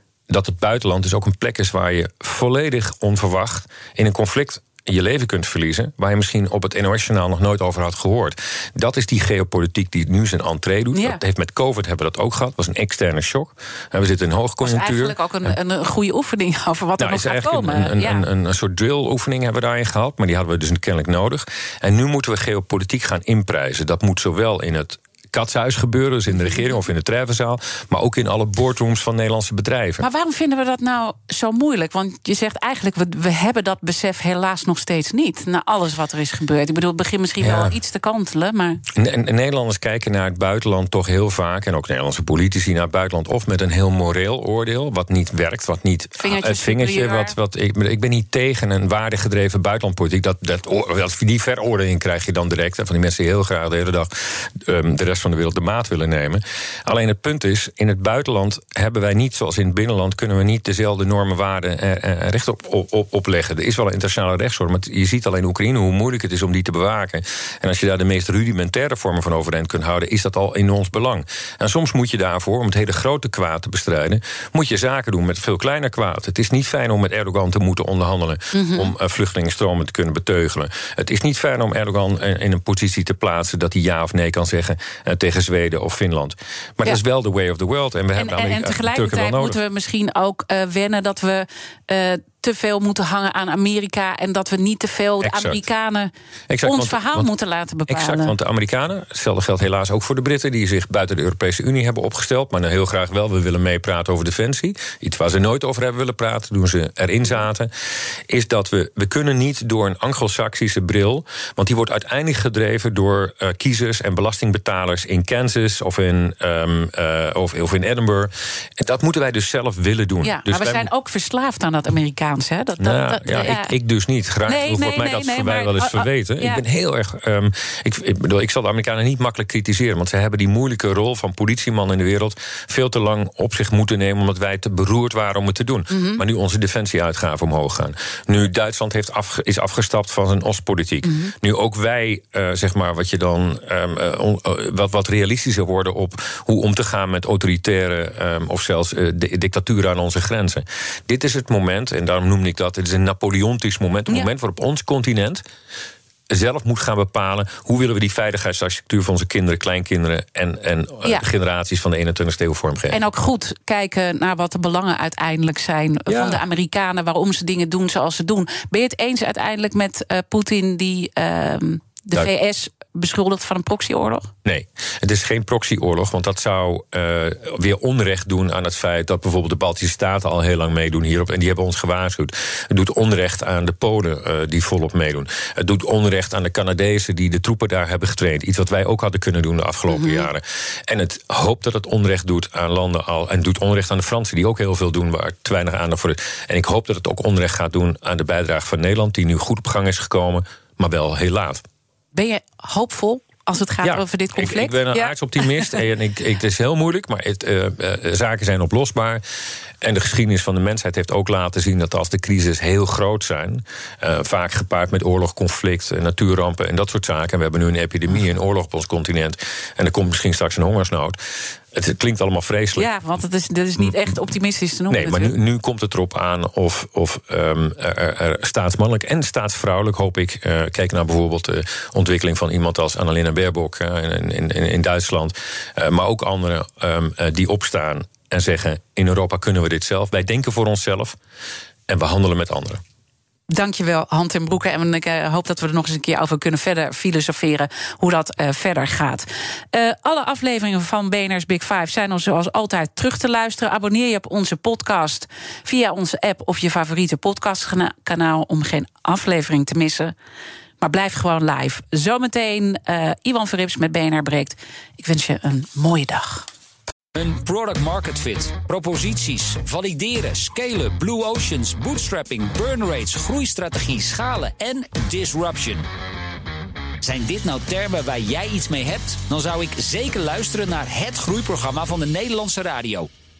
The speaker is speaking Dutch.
dat het buitenland dus ook een plek is waar je volledig onverwacht in een conflict je leven kunt verliezen, waar je misschien op het NOS-journaal nog nooit over had gehoord. Dat is die geopolitiek die nu zijn entree doet. Ja. Dat heeft met COVID hebben we dat ook gehad. Dat was een externe shock. En we zitten in hoogconjunctuur. eigenlijk ook een, een, een goede oefening over wat er Nou, nog is gaat komen. een, een, ja. een, een, een soort drill-oefening hebben we daarin gehad. Maar die hadden we dus kennelijk nodig. En nu moeten we geopolitiek gaan inprijzen. Dat moet zowel in het katshuis gebeuren, dus in de regering of in de treffenzaal. Maar ook in alle boardrooms van Nederlandse bedrijven. Maar waarom vinden we dat nou zo moeilijk? Want je zegt eigenlijk, we, we hebben dat besef helaas nog steeds niet. Na alles wat er is gebeurd. Ik bedoel, het begint misschien Ja. wel iets te kantelen, maar... En, en Nederlanders kijken naar het buitenland toch heel vaak, en ook Nederlandse politici naar het buitenland, of met een heel moreel oordeel, wat niet werkt, wat niet. Vingertje het vingertje, wat, wat ik, ik ben niet tegen een waardegedreven buitenlandpolitiek. Dat, dat, die veroordeling krijg je dan direct. hè, Van die mensen die heel graag de hele dag ehm, de rest van de wereld de maat willen nemen. Alleen het punt is, in het buitenland hebben wij niet, zoals in het binnenland, kunnen we niet dezelfde normen, waarden eh, eh, recht op, op, op- opleggen. Er is wel een internationale rechtsorde, maar je ziet alleen in Oekraïne hoe moeilijk het is om die te bewaken. En als je daar de meest rudimentaire vormen van overeind kunt houden, is dat al in ons belang. En soms moet je daarvoor, om het hele grote kwaad te bestrijden, moet je zaken doen met veel kleiner kwaad. Het is niet fijn om met Erdogan te moeten onderhandelen om eh, vluchtelingenstromen te kunnen beteugelen. Het is niet fijn om Erdogan eh, in een positie te plaatsen dat hij ja of nee kan zeggen eh, tegen Zweden of Finland. Maar Ja. dat is wel de way of the world. En we En, hebben en, en tegelijkertijd moeten we misschien ook eh, wennen dat we eh, te veel moeten hangen aan Amerika. En dat we niet te veel de Exact. Amerikanen Exact, ons want- verhaal want- moeten laten bepalen. Exact, want de Amerikanen, hetzelfde geldt helaas ook voor de Britten... die zich buiten de Europese Unie hebben opgesteld... maar dan heel graag wel, we willen meepraten over defensie. Iets waar ze nooit over hebben willen praten, toen ze erin zaten... is dat we, we kunnen niet door een anglo-saxische bril... want die wordt uiteindelijk gedreven door eh, kiezers en belastingbetalers... in Kansas of in, ehm, eh, of, of in Edinburgh. En dat moeten wij dus zelf willen doen. ja, dus maar we zijn ook verslaafd aan dat Amerikaans. Hè? Dat, dat, nou, dat- ja, Ik, ik dus niet. Graag Nee, wordt nee, mij nee, dat voor mij wel eens oh, oh, verweten. ja. Ik ben heel erg. ehm, ik, ik bedoel, ik zal de Amerikanen niet makkelijk kritiseren, want ze hebben die moeilijke rol van politieman in de wereld veel te lang op zich moeten nemen, omdat wij te beroerd waren om het te doen. Mhm. Maar nu onze defensieuitgaven omhoog gaan. Nu Duitsland heeft is afgestapt van zijn Oostpolitiek. Mhm. Nu ook wij, eh, zeg maar, wat je dan ehm, eh, eh, wat, wat realistischer worden op hoe om te gaan met autoritaire ehm, of zelfs di- dictaturen aan onze grenzen. Dit is het moment, en daarom noemde ik dat, het is een Napoleontisch moment, een Ja. moment waarop ons continent zelf moet gaan bepalen hoe willen we die veiligheidsarchitectuur van onze kinderen, kleinkinderen en, en eh, Ja. generaties van de 21ste eeuw vormgeven. En ook goed kijken naar wat de belangen uiteindelijk zijn Ja. van de Amerikanen, waarom ze dingen doen zoals ze doen. Ben je het eens uiteindelijk met eh, Poetin die. ehm, de VS beschuldigt van een proxyoorlog? Nee, het is geen proxyoorlog, want dat zou eh, weer onrecht doen aan het feit dat bijvoorbeeld de Baltische Staten al heel lang meedoen hierop en die hebben ons gewaarschuwd. Het doet onrecht aan de Polen eh, die volop meedoen. Het doet onrecht aan de Canadezen die de troepen daar hebben getraind. Iets wat wij ook hadden kunnen doen de afgelopen jaren. En het hoopt dat het onrecht doet aan landen al. En doet onrecht aan de Fransen, die ook heel veel doen waar te weinig aandacht voor is. En ik hoop dat het ook onrecht gaat doen aan de bijdrage van Nederland, die nu goed op gang is gekomen, maar wel heel laat. Ben je hoopvol als het gaat over dit ik- conflict? Ik, ben een Ja. aardsoptimist en ik, ik, het is heel moeilijk, maar het, eh, eh, zaken zijn oplosbaar. En de geschiedenis van de mensheid heeft ook laten zien dat als de crisis heel groot zijn, eh, vaak gepaard met oorlog, conflict, eh, natuurrampen en dat soort zaken. En we hebben nu een epidemie, een oorlog op ons continent. En er komt misschien straks een hongersnood. Het klinkt allemaal vreselijk. Ja, want het is, dat is niet echt optimistisch te noemen. Nee, maar nu, komt het erop aan of, of ehm, er, er staatsmannelijk en staatsvrouwelijk, hoop ik. eh, kijk naar bijvoorbeeld de ontwikkeling van iemand als Annalena Baerbock eh, in, in, in, Duitsland. eh, maar ook anderen ehm, eh, die opstaan en zeggen: in Europa kunnen we dit zelf. Wij denken voor onszelf en we handelen met anderen. Dankjewel, Hand en Broeken. En ik eh, hoop dat we er nog eens een keer over kunnen verder filosoferen hoe dat eh, verder gaat. Eh, alle afleveringen van BNR's Big Five zijn al zoals altijd terug te luisteren. Abonneer je op onze podcast via onze app of je favoriete podcastkanaal om geen aflevering te missen. Maar blijf gewoon live. Zometeen Iwan Verrips met BNR breekt. Ik wens je een mooie dag. Een product market fit, proposities, valideren, scalen, blue oceans, bootstrapping, burn rates, groeistrategie, schalen en disruption. Zijn dit nou termen waar jij iets mee hebt? Dan zou ik zeker luisteren naar het groeiprogramma van de Nederlandse radio.